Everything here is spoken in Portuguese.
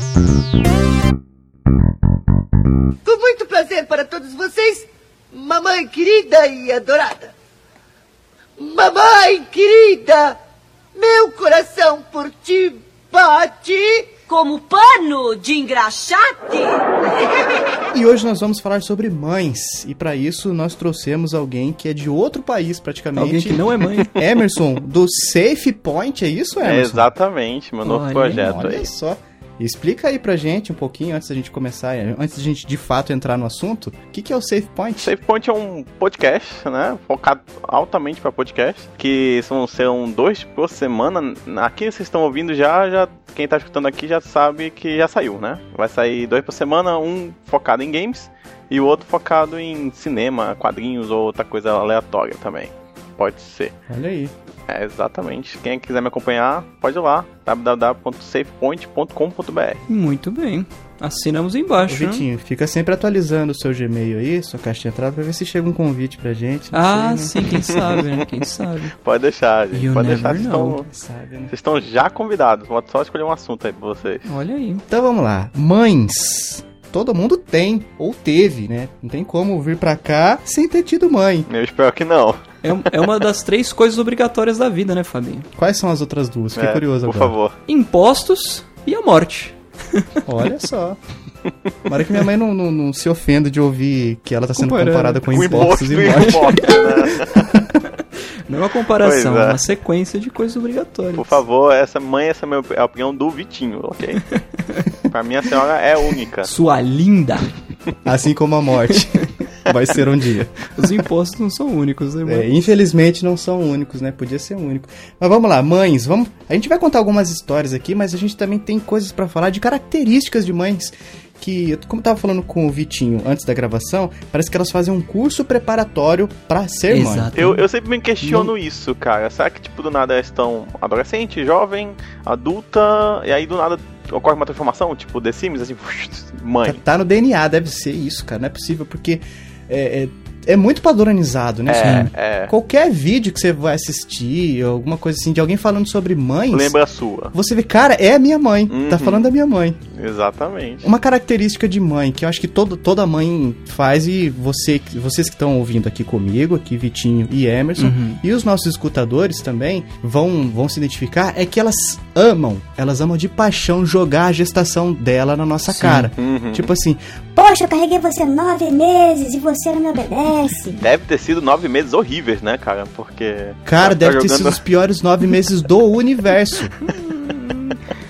Com muito prazer para todos vocês, mamãe querida e adorada. Mamãe querida, meu coração por ti bate. Como pano de engraxate? E hoje nós vamos falar sobre mães. E para isso nós trouxemos alguém que é de outro país praticamente. Alguém que não é mãe. Emerson, do Safe Point, é isso, É Emerson? exatamente, meu novo Olha, projeto Olha aí. só. Explica aí pra gente um pouquinho, antes da gente começar, antes da gente de fato entrar no assunto, o que, que é o Safe Point? Safe Point é um podcast, né? Focado altamente para podcast. Que são serão dois por semana. Aqui vocês estão ouvindo já, já. Quem tá escutando aqui já sabe que já saiu, né? Vai sair dois por semana, um focado em games e o outro focado em cinema, quadrinhos ou outra coisa aleatória também. Pode ser. Olha aí. É, exatamente. Quem quiser me acompanhar, pode ir lá. www.safepoint.com.br Muito bem. Assinamos Ô, embaixo. né? Vitinho, fica sempre atualizando o seu Gmail aí, sua caixa de entrada, pra ver se chega um convite pra gente. Ah, sei, sim, quem sabe, né? Quem sabe. Pode deixar, gente. You pode never deixar. Vocês estão, né? Sabe, né? vocês estão já convidados. Pode só escolher um assunto aí pra vocês. Olha aí. Então vamos lá. Mães. Todo mundo tem, ou teve, né? Não tem como vir pra cá sem ter tido mãe. Eu espero que não. É, é uma das três coisas obrigatórias da vida, né, Fabinho? Quais são as outras duas? Fiquei É, curioso Por agora. favor. Impostos e a morte. Olha só. Tomara que minha mãe não, não, não se ofenda de ouvir que ela tá sendo Comparando. comparada com O impostos imposto e e morte. morte, né? Não é uma comparação, é. é uma sequência de coisas obrigatórias. Por favor, essa mãe, essa é a minha é a opinião do Vitinho, ok? pra mim a senhora é única. Sua linda. Assim como a morte. Vai ser um dia. Os impostos não são únicos, né, mano? É, infelizmente não são únicos, né? Podia ser único. Mas vamos lá, mães, vamos. A gente vai contar algumas histórias aqui, mas a gente também tem coisas pra falar de características de mães que, como eu tava falando com o Vitinho antes da gravação, parece que elas fazem um curso preparatório pra ser mãe. Exato. Eu, eu sempre me questiono isso, cara. Será que, tipo, do nada elas estão adolescente, jovem, adulta, e aí do nada ocorre uma transformação, tipo The Sims, assim, mãe. Tá no DNA, deve ser isso, cara. Não é possível, porque é, é, é muito padronizado, né? Assim, É. Qualquer vídeo que você vai assistir, alguma coisa assim, de alguém falando sobre mães, Lembra a sua. você vê, cara, é a minha mãe. Tá Uhum. falando da minha mãe. Exatamente. Uma característica de mãe que eu acho que todo, toda mãe faz e você, vocês que estão ouvindo aqui comigo, aqui Vitinho e Emerson, Uhum. e os nossos escutadores também vão, vão se identificar, é que elas amam, elas amam de paixão jogar a gestação dela na nossa Sim. cara. Uhum. Tipo assim, Poxa, eu carreguei você nove meses e você não me obedece. Deve ter sido nove meses horríveis, né, cara? Porque. cara, tá deve ter jogando- sido os piores nove meses do universo.